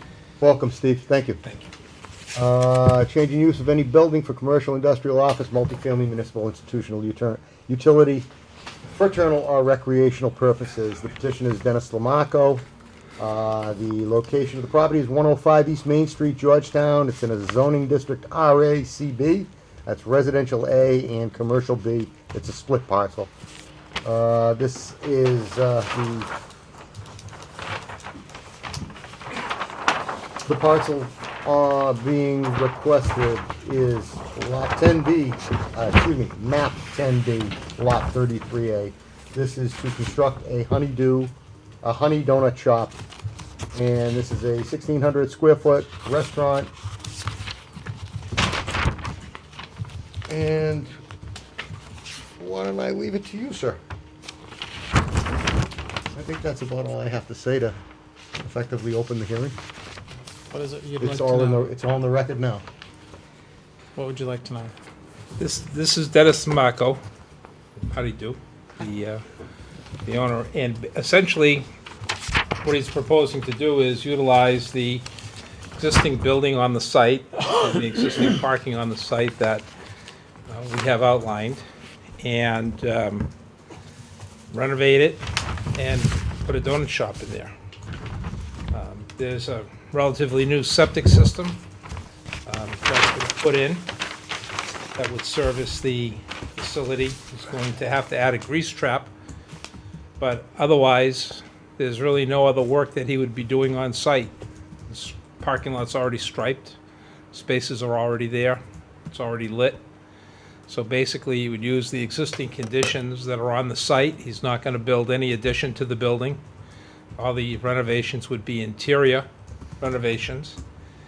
Welcome, Steve. Thank you. Thank you. Uh, change in use of any building for commercial, industrial, office, multifamily, municipal, institutional, uter- utility, fraternal, or recreational purposes. The petition is Dennis Lamaco. Uh, the location of the property is one oh five East Main Street, Georgetown. It's in a zoning district RACB. That's residential A and commercial B. It's a split parcel. Uh, this is, uh, the The parcel uh, being requested is lot 10B, uh, excuse me, map 10B, lot 33A. This is to construct a honeydew, a honey donut shop. And this is a 1,600 square foot restaurant. And why don't I leave it to you, sir? I think that's about all I have to say to effectively open the hearing. What is it you'd like It's to all in the, know? it's all in the record now. What would you like to know? This, this is Dennis Marco. How do you do? The, uh, the owner, and essentially, what he's proposing to do is utilize the existing building on the site, and the existing parking on the site that uh, we have outlined, and um, renovate it and put a donut shop in there. Um, There's a relatively new septic system um, that's been put in that would service the facility. It's going to have to add a grease trap, but otherwise, there's really no other work that he would be doing on site. This Parking lot's already striped, spaces are already there, it's already lit. So basically, you would use the existing conditions that are on the site. He's not gonna build any addition to the building. All the renovations would be interior renovations.